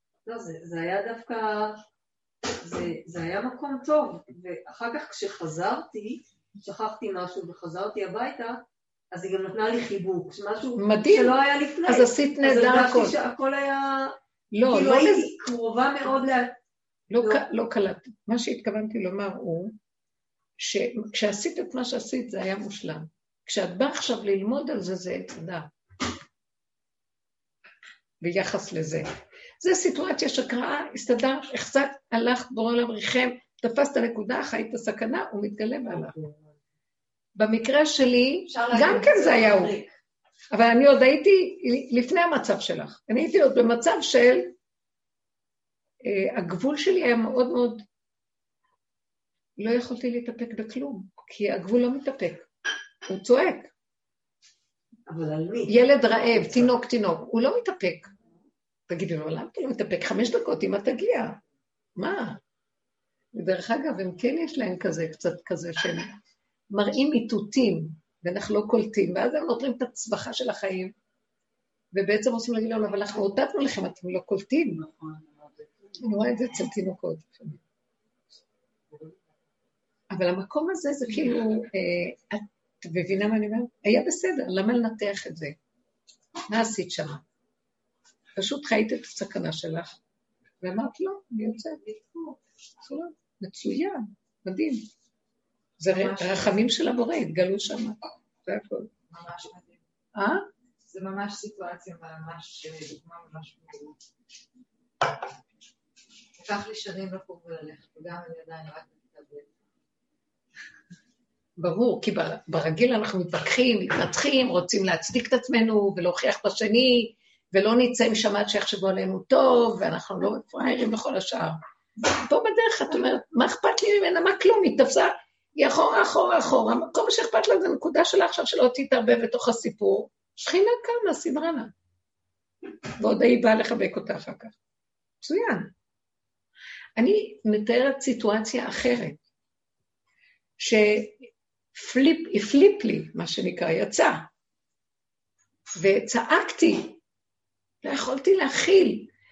לא, זה, זה היה דווקא, זה, זה היה מקום טוב, ואחר כך כשחזרתי, שכחתי משהו וחזרתי הביתה, אז היא גם נתנה לי חיבוק, משהו מדהים. שלא היה לפני. אז עשית נהדר אז הכל. הרגשתי שהכל היה, לא, כאילו לא, הייתי קרובה מאוד ל... לא, לא. לא קלטתי. מה שהתכוונתי לומר הוא, שכשעשית את מה שעשית זה היה מושלם. כשאת באה עכשיו ללמוד על זה, זה עץ הדעת. ביחס לזה. זו סיטואציה שקרה, הסתדרת, החזקת, הלכת, בורא עולם ריחם, תפסת נקודה, חיית סכנה, הוא מתגלה והלך. במקרה שלי, גם כן זה היה הוא. אבל אני עוד הייתי לפני המצב שלך. אני הייתי עוד במצב של... אה, הגבול שלי היה מאוד מאוד... לא יכולתי להתאפק בכלום, כי הגבול לא מתאפק. הוא צועק. אבל על מי? ילד רעב, תינוק, תינוק, הוא לא מתאפק. תגידי לו, למה אתה לא מתאפק? חמש דקות, אמא תגיע. מה? ודרך אגב, הם כן יש להם כזה, קצת כזה, שהם מראים איתותים, ואנחנו לא קולטים, ואז הם נותנים את הצווחה של החיים, ובעצם עושים להגיד לנו, אבל אנחנו הודענו לכם, אתם לא קולטים. אני רואה את זה אצל תינוקות. אבל המקום הזה זה כאילו, אה, את מבינה מה אני אומרת? היה בסדר, למה לנתח את זה? מה עשית שם? פשוט חיית את הסכנה שלך, ואמרת, לא, אני יוצאת. מצוין, מדהים. זה רחמים של הבורא, התגלו שם, זה הכול. ממש מדהים. אה? זה ממש סיטואציה ממש, דוגמה ממש מדהימה. לקח לי שנים לקום וללכת, וגם אני עדיין רק מתקבלת. ברור, כי ברגיל אנחנו מתווכחים, מתנצחים, רוצים להצדיק את עצמנו ולהוכיח בשני, ולא נצא משם עד שיחשבו עלינו טוב, ואנחנו לא פראיירים בכל השאר. פה בדרך את אומרת, מה אכפת לי ממנה? מה כלום? היא תפסה, היא אחורה, אחורה, אחורה. כל מה שאכפת לה זה נקודה שלה עכשיו שלא תתערבב בתוך הסיפור. שכינה קמה, סדרה לה. ועוד היא באה לחבק אותה אחר כך. מצוין. אני מתארת סיטואציה אחרת, שהפליפ לי, מה שנקרא, יצא, וצעקתי, לא יכולתי להכיל,